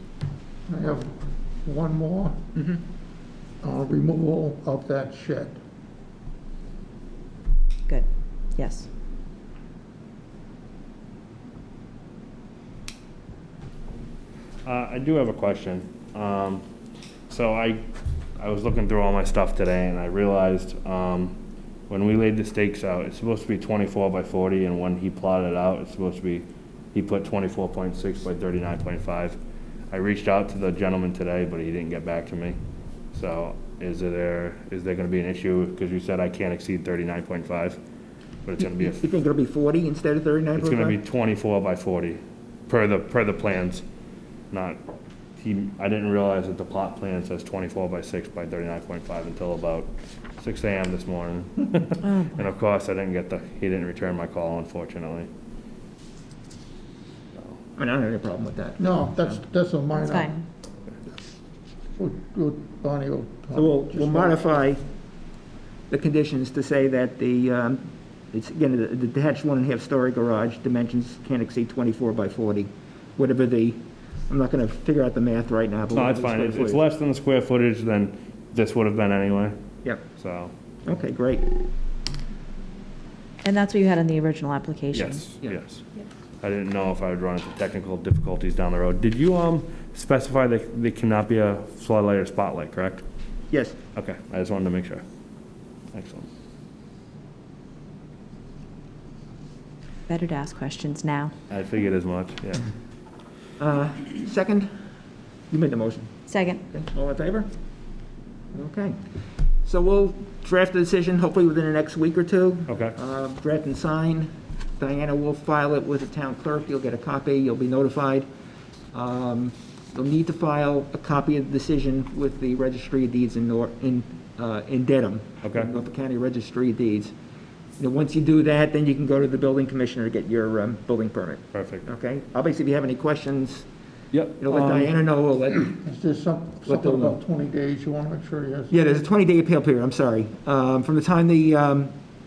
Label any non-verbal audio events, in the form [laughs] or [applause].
I have one more, Mhm. uh, removal of that shed. Good, yes. Uh, I do have a question. Um, so I, I was looking through all my stuff today and I realized, um, when we laid the stakes out, it's supposed to be twenty-four by forty and when he plotted it out, it's supposed to be, he put twenty-four point six by thirty-nine point five. I reached out to the gentleman today, but he didn't get back to me. So is there, is there gonna be an issue? Cause you said I can't exceed thirty-nine point five, but it's gonna be a You think it'll be 40 instead of 39.5? It's gonna be twenty-four by forty, per the, per the plans, not, he, I didn't realize that the plot plan says twenty-four by six by thirty-nine point five until about six AM this [laughs] morning. And of course, I didn't get the, he didn't return my call unfortunately. I mean, I don't have any problem with that. No, that's, that's a minor. It's fine. We'll- we'll- Bonnie will. So we'll, we'll modify the conditions to say that the, um, it's, again, the the detached one and a half story garage dimensions can't exceed 24 by 40, whatever the, I'm not going to figure out the math right now, but. No, whatever it's the fine, square it's, it's footage. less than the square footage than this would have been anyway, Yep, so, okay, great. And that's what you had in the original application? yes, Yeah. yes. I didn't know if I would run into technical difficulties down the road. Did you, um, specify that there cannot be a floodlight or spotlight, correct? Yes, Okay, I just wanted to make sure. Excellent. Better to ask questions now. I figured as much, yeah. uh, second, you made the motion. Second. Okay, All in favor? Okay. So we'll draft the decision hopefully within the next week or two. Okay. Uh, Draft and sign. Diana will file it with the town clerk. You'll get a copy. You'll be notified. Um, You'll need to file a copy of the decision with the Registry of Deeds in Nor, in, uh, in Dedham. Okay. Norfolk County Registry of Deeds. You know, once you do that, then you can go to the building commissioner to get your um, building permit. Perfect. Okay? Obviously, if you have any questions, Yep. you know, let um, Diana know. We'll let Is there some, Let something them know. about 20 days you want to make sure he has? Yeah, there's a 20-day appeal period, I'm sorry. Um, From the time the um,